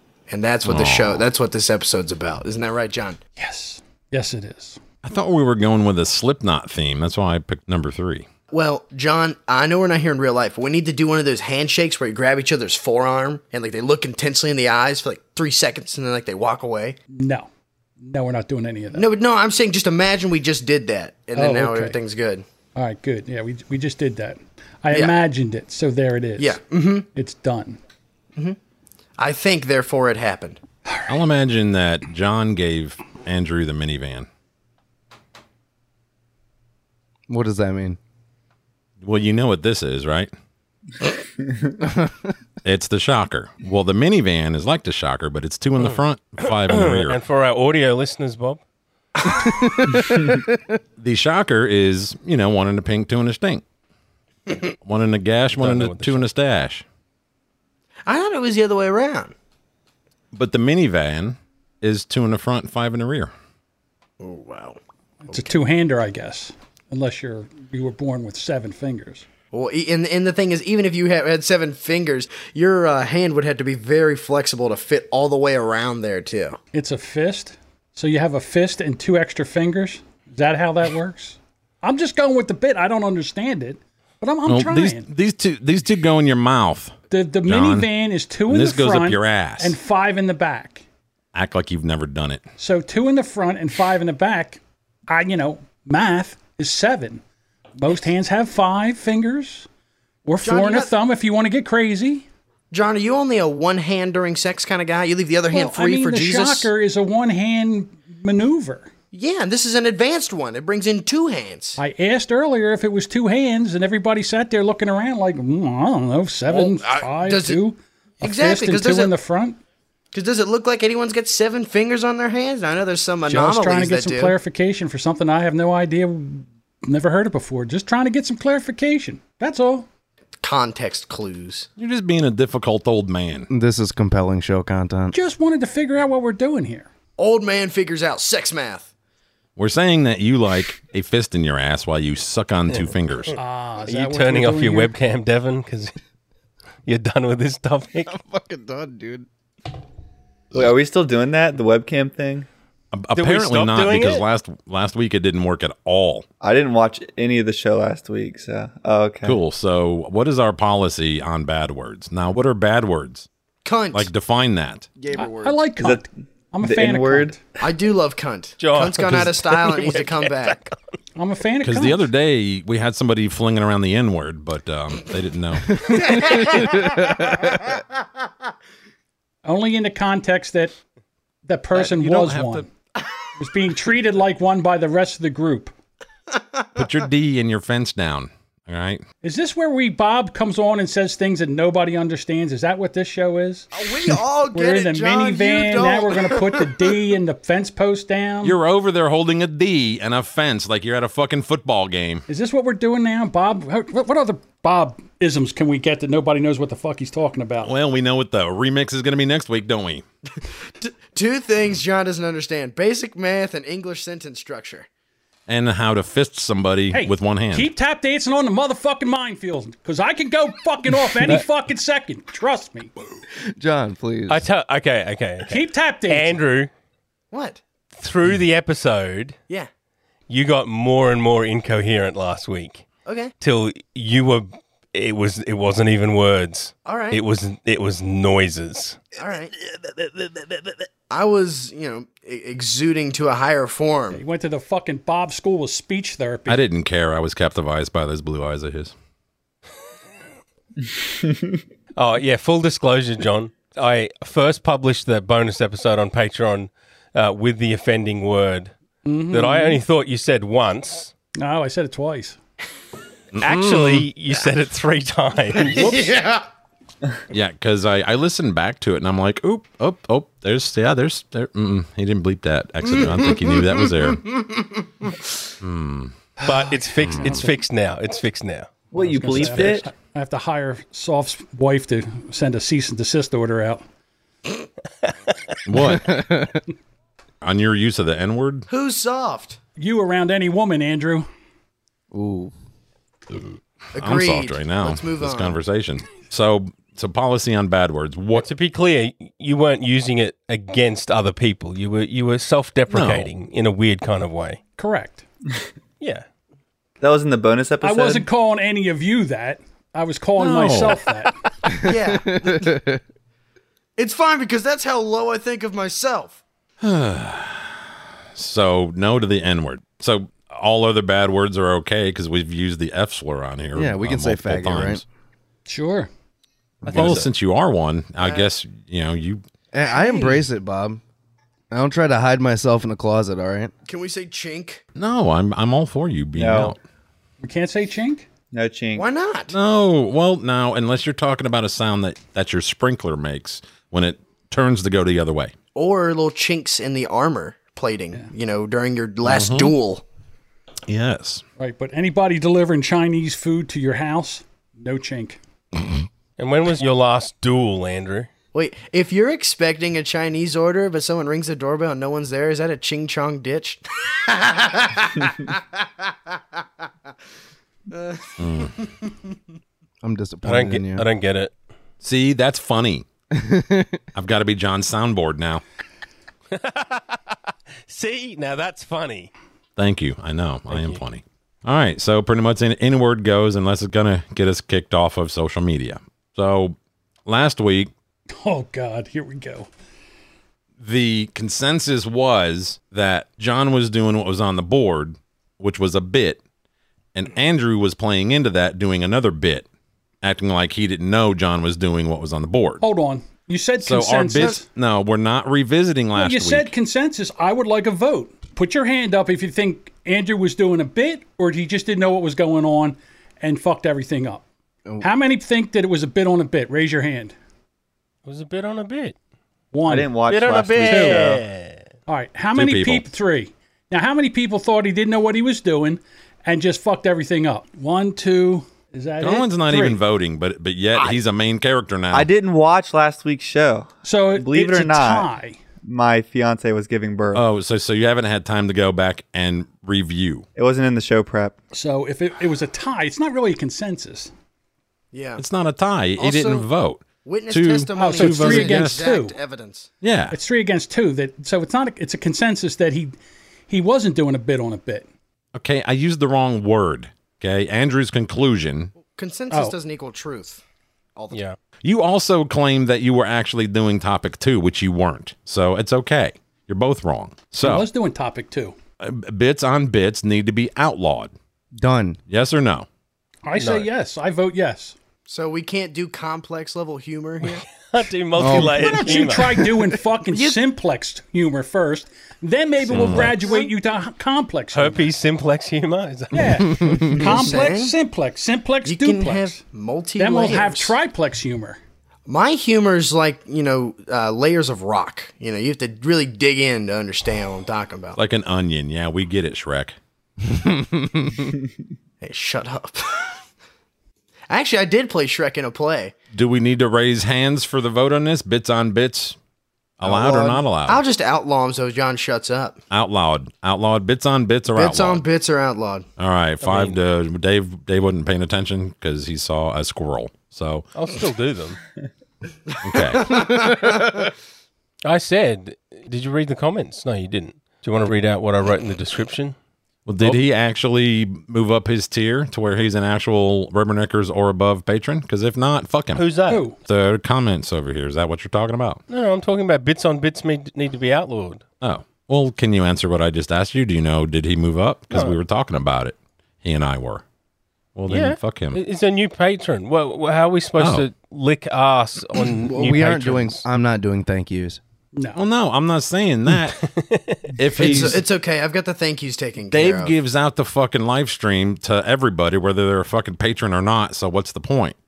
And that's what the show that's what this episode's about. Isn't that right, John? Yes, yes, it is. I thought we were going with a Slipknot theme. That's why I picked number three. Well, John, I know we're not here in real life, but we need to do one of those handshakes where you grab each other's forearm and like they look intensely in the eyes for like three seconds and then like they walk away. No, no, we're not doing any of that. No, but no, I'm saying just imagine we just did that and then Oh, now okay. everything's good. All right, good. Yeah, we we just did that. I Yeah. imagined it, so there it is. Yeah. mm-hmm. it's done. I think therefore it happened. I'll imagine that John gave Andrew the minivan. What does that mean? Well, you know what this is, right? it's the shocker. Well, the minivan is like the shocker, but it's two in the front, five in the rear. And for our audio listeners, Bob, The shocker is, you know, one in a pink, two in a stink. One in a gash, one in know a what the two in a stash. I thought it was the other way around. But the minivan is two in the front, five in the rear. Oh wow. It's a two-hander, I guess, unless you're you were born with seven fingers. Well, e- and and the thing is, even if you had, had seven fingers, your uh, hand would have to be very flexible to fit all the way around there too. It's a fist. So you have a fist and two extra fingers. Is that how that works? I'm just going with the bit. I don't understand it, but I'm, I'm Well, trying. these these two these two go in your mouth. the the John, minivan is two in this the goes up front your ass. and five in the back. Act like you've never done it. So two in the front and five in the back. I you know math is seven. Most hands have five fingers, or John, four you and a got- thumb if you want to get crazy. John, are you only a one hand during sex kind of guy? You leave the other hand Well, I free mean, for the Jesus? shocker is a one hand maneuver. Yeah, and this is an advanced one. It brings in two hands. I asked earlier if it was two hands, and everybody sat there looking around like, mm, I don't know, seven, Well, I- five, does it- two, a Exactly, fist 'cause and two does in it- the front. Because does it look like anyone's got seven fingers on their hands? I know there's some anomalies Just trying to that get some do. clarification for something I have no idea, never heard it before. Just trying to get some clarification. That's all. Context clues. You're just being a difficult old man. This is compelling show content. Just wanted to figure out what we're doing here. Old man figures out sex math. We're saying that you like a fist in your ass while you suck on two fingers. Uh, Ah, are you turning off your webcam, Devon? Because you're done with this topic. Fucking done, dude. Wait, are we still doing that? The webcam thing? A- we Apparently stop not doing because it? last last week it didn't work at all. I didn't watch any of the show last week, so oh, okay. Cool. So, what is our policy on bad words? Now, what are bad words? Cunt. Like define that. I, I like that- cunt. I'm a fan of cunt. I do love cunt. John, Cunt's gone out of style and needs to come back. I'm a fan of Because cunt. the other day we had somebody flinging around the N word, but um, they didn't know. Only in the context that that person you don't was have one. was being treated like one by the rest of the group. Put your D in your fence down. All right. Is this where we Bob comes on and says things that nobody understands? Is that what this show is? We all We're get in the it, John. you minivan. Now don't. we're going to put the D and the fence post down. You're over there holding a D and a fence like you're at a fucking football game. Is this what we're doing now, Bob? What, what other Bob isms can we get that nobody knows what the fuck he's talking about? Well, we know what the remix is going to be next week, don't we? Two things John doesn't understand: basic math and English sentence structure. And how to fist somebody Hey, with one hand. Keep tap dancing on the motherfucking minefield because I can go fucking off any fucking second. Trust me. John, please. I tell. Okay, okay, okay. Keep tap dancing. Andrew, What? through the episode, Yeah. you got more and more incoherent last week Okay. till you were. It was. It wasn't even words. All right. It was. It was noises. All right. I was, you know, e- exuding to a higher form. He went to the fucking Bob School of Speech Therapy. I didn't care. I was captivated by those blue eyes of his. Oh yeah. Full disclosure, John. I first published the bonus episode on Patreon uh, with the offending word that I only thought you said once. Mm. No, I said it twice. Actually, you said it three times. Yeah, because I, I listened back to it and I'm like, oop, oh, oh, there's, yeah, there's, there, mm, he didn't bleep that accident. I think he knew that was there. but it's fixed. It's fixed now. It's fixed now. What you bleeped it? I have to hire Soft's wife to send a cease and desist order out. What? On your use of the N word? Who's soft? You around any woman, Andrew. I'm Agreed. soft right now. Let's move this on. conversation. So, so policy on bad words. What? To be clear, you weren't using it against other people. You were you were self-deprecating in a weird kind of way. Correct. Yeah. That was in the bonus I episode. wasn't calling any of you that. I was calling No. myself that. yeah. it's fine because that's how low I think of myself. So no to the N word. So all other bad words are okay because we've used the F slur on here. Yeah, we uh, can say multiple faggot, right? Sure. Well, since you are one, I guess you know you. I I embrace it, Bob. I don't try to hide myself in a closet. All right. Can we say chink? No, I'm I'm all for you being No. out. We can't say chink. no chink. Why not? No, well, now unless you're talking about a sound that that your sprinkler makes when it turns to go the other way. Or little chinks in the armor plating, you know, during your last duel. Yes. Right, but anybody delivering Chinese food to your house, no chink. And when was your last duel, Andrew? Wait, if you're expecting a Chinese order, but someone rings the doorbell and no one's there, is that a ching chong ditch? I'm I disappointed don't in you. get. I don't get it. See, that's funny. I've got to be John's soundboard now. See, now that's funny. Thank you. I know. I am funny. All right. So pretty much in, in word goes unless it's going to get us kicked off of social media. So last week, Oh God, here we go. the consensus was that John was doing what was on the board, which was a bit, and Andrew was playing into that doing another bit, acting like he didn't know John was doing what was on the board. Hold on. You said so consensus. our bits no, we're not revisiting last you week. said consensus. I would like a vote. Put your hand up if you think Andrew was doing a bit or he just didn't know what was going on and fucked everything up. Oh. How many think that it was a bit on a bit? Raise your hand. It was a bit on a bit. One. I didn't watch Bit on a last week's show. bit. All right. How many people. peop- Three. Now, how many people thought he didn't know what he was doing and just fucked everything up? One, two. Is that Colin's it? not Three. even voting, but but yet he's a main character now. I didn't watch last week's show. So Believe it it's or a not. tie. My fiance was giving birth. Oh, so so you haven't had time to go back and review. It wasn't in the show prep. So if it, it was a tie, it's not really a consensus. Yeah. It's not a tie. He Also- didn't vote. Witness two- testimony Oh, so is three the against exact two. evidence. Yeah. It's three against two. That so it's not. A, it's a consensus that he he wasn't doing a bit on a bit. Okay, I used the wrong word. Okay, Andrew's conclusion. Consensus Oh. doesn't equal truth. Yeah. You also claimed that you were actually doing topic two, which you weren't. So it's okay. You're both wrong. So I was doing topic two. uh, bits on bits need to be outlawed. Done. Yes or no? I say No. yes. I vote yes. So we can't do complex level humor here. I do multi-layered Why don't you humor. try doing fucking simplex humor first? Then maybe we'll graduate you to h- complex. humor. Herpes simplex humor. Is that- Yeah, complex, saying? simplex, simplex, You can duplex. have multi. then we'll have triplex humor. My humor's like you know uh, layers of rock. You know you have to really dig in to understand what I'm talking about. Like an onion. Yeah, we get it, Shrek. hey, shut up. Actually, I did play Shrek in a play. Do we need to raise hands for the vote on this? Bits on bits, allowed or Outlawed. not allowed? I'll just outlaw him so John shuts up. outlawed, outlawed. Bits on bits or Bits outlawed. on bits are outlawed. All right, five to Dave. Dave wasn't paying attention because he saw a squirrel. So I'll still do them. okay, I said, did you read the comments? No, you didn't. Do you want to read out what I wrote in the description? well, Oh. did he actually move up his tier to where he's an actual Rubberneckers or above patron? Because if not, fuck him. Who's that? Who? the comments over here? Is that what you're talking about? No, no, I'm talking about bits on bits me- need to be outlawed. Oh, well, can you answer what I just asked you? Do you know, did he move up? Because Uh. we were talking about it. He and I were. Well, then Mm, fuck him. It's a new patron. Well, well, how are we supposed Oh. to lick ass on new we aren't doing. patrons? I'm not doing thank yous. well, no, I'm not saying that. if It's, he's. it's okay. I've got the thank yous taken care Dave of. gives out the fucking live stream to everybody, whether they're a fucking patron or not. So what's the point?